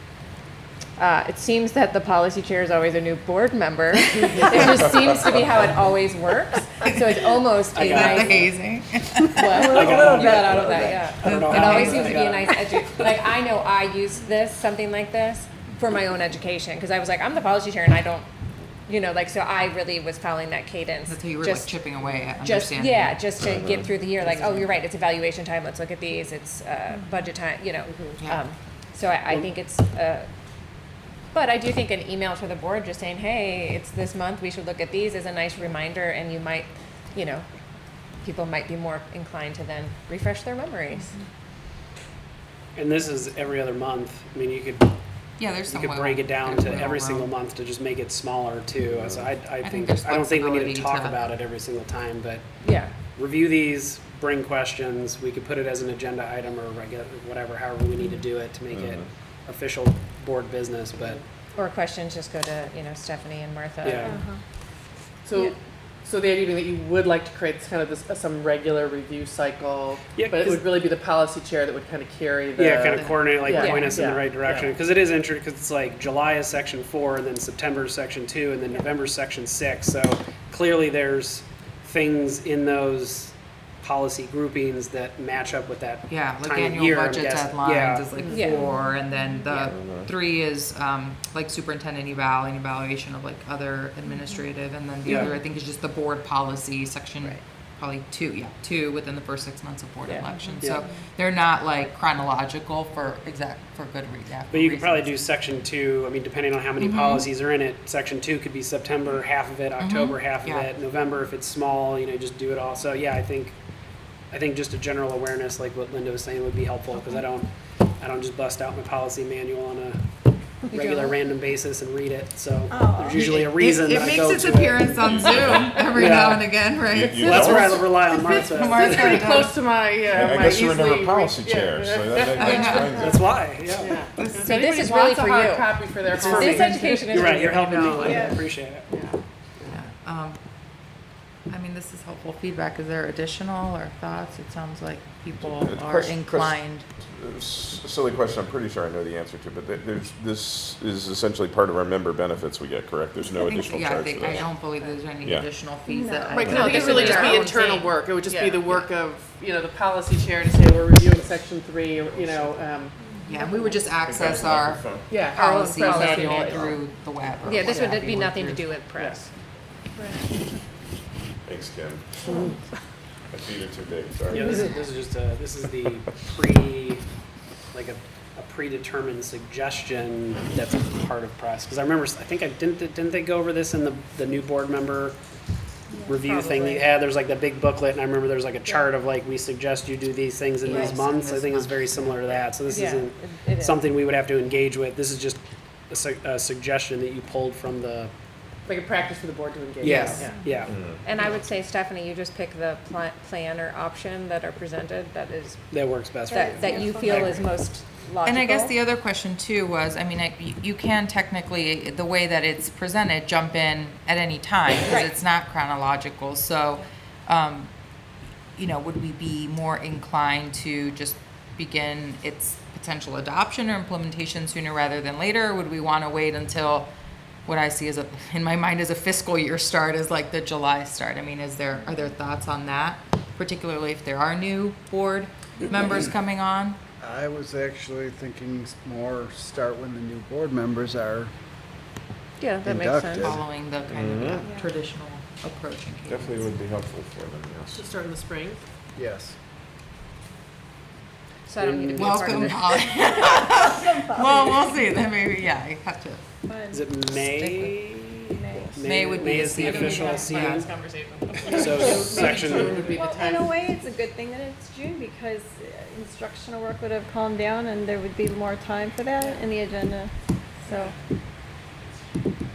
uh, it seems that the policy chair is always a new board member. It just seems to be how it always works, so it's almost a got The nice. hazing. Well, I got a little it. bit out of that, I don't know yeah. It how always I seems to be got a it. nice edu, like, I know I use this, something like this, for my own education, because I was like, I'm the policy chair and I don't, you know, like, so I really was following that cadence. That's how you were like just- chipping away at Just, understanding. yeah, just to get through the year, like, oh, you're right, it's evaluation time, let's look at these, it's, uh, budget time, you know. Mm-hmm. Yeah. Um, So I, I think it's, uh, but I do think an email to the board just saying, hey, it's this month, we should look at these, is a nice reminder, and you might, you know, people might be more inclined to then refresh their memories. And this is every other month. I mean, you could, Yeah, there's you some. could wiggle- break it down there's to wiggle every room. single month to just make it smaller too. So I, I think, there's I don't think we need flexibility to talk to- about it every single time, but Yeah. review these, bring questions. We could put it as an agenda item or regular, whatever, however we need to do it to make it official board business, but Or questions, just go to, you know, Stephanie and Martha. Uh, yeah. So, Yeah. so the idea being that you would like to create this kind of this, uh, some regular review cycle, Yeah, but it 'cause- would really be the policy chair that would kind of carry the. Yeah, kind of coordinate, like Yeah. point us in the Yeah. right direction, Yeah. because it is interesting, because it's like July is section four, and then September is section two, and then November is section six, so clearly there's things in those policy groupings that match up with that Yeah, like time of annual year, I'm budget guessing. deadlines Yeah, is like Yeah. four, and then Yeah. the three is um, like superintendent eval and evaluation of like other administrative, and then the Yeah. other, I think, is just the board policy section, probably two, yeah, two within the first six months of board Yeah. election. Mm-hmm. Yeah. So they're not like chronological for exact, for good reason. yeah, for but you could probably reasons. do section two, I mean, depending on how many Mm-hmm. policies are in it, section two could be September, half of it, October, half of Yeah. it, November, if it's small, you know, just do it all, so, yeah, I think, I think just a general awareness, like what Linda was saying, would be helpful, because I don't, I don't just bust out my policy manual on a regular don't? random basis and read it, so Oh. there's usually a It- reason It that I makes go its to it. appearance on Zoom every now Yeah. and again, right? You- you That's where I don't? rely on Martha. Martha Pretty does. close to my, yeah, I my guess easily. you were never re- policy yeah. chair, so that- that that explains it. That's why, yeah. Yeah. If this anybody is really wants a for hard you. Copy for their. for me. This policy- education is. You're right, you're helping me, No, Linda, I yeah. appreciate it. Um, I mean, this is helpful feedback. Is there additional or thoughts? It sounds like people Uh, are quest- quest- inclined. S- Silly question, I'm pretty sure I know the answer to, but th- there's, this is essentially part of our member benefits we get, correct? There's no I think- additional yeah, I charge for think- I this. don't believe there's any Yeah. additional fees that. Right, 'cause No, I think it this would really is just our be own internal thing. work. It would just Yeah. be the work of, you know, the policy chair to say, we're reviewing section three, or, you know, um, Yeah, and we would just access our yeah. Our own policy policy manual manual. through the web. or Yeah, this would whatever be you work nothing to through. do with press. Thanks, Kim. My feet are too big, sorry. Yeah, this is, this is just a, this is the pre, like a, a predetermined suggestion that's part of press. Because I remember, I think I, didn't, didn't they go over this in the, the new board member review thing that you had? There's like the big booklet, and I remember there's like a chart of like, we suggest you do these things in Yes, these in months. I this think it's month. very similar to that, so this Yeah, isn't it- it is. something we would have to engage with. This is just a su- a suggestion that you pulled from the, Like a practice for the board to engage. Yes. Yeah. yeah. And I would say, Stephanie, you just pick the pla- plan or option that are presented that is, That works best for that, you. that you feel is most logical. And I guess the other question too was, I mean, I- you- you can technically, the way that it's presented, jump in at any time because Right. it's not chronological. So, um, you know, would we be more inclined to just begin its potential adoption or implementation sooner rather than later? Would we want to wait until what I see as a, in my mind as a fiscal year start is like the July start? I mean, is there, are there thoughts on that? Particularly if there are new board Mm-hmm. members coming on? I was actually thinking s- more start when the new board members are. Yeah, that makes sense. Inductive. following the kind of uh, traditional approach. and cadence. Definitely would be helpful for them, yes. So start in the spring. Yes. So I don't need to be a part of Welcome, this. Polly. Well, we'll see, then maybe, yeah, you have to, Is it May? May would be May the is the season. official season. conversation. So June section, would be the Well, in a time. way, it's a good thing that it's June because uh, instructional work would have calmed down and there would be more time for that in the agenda, so.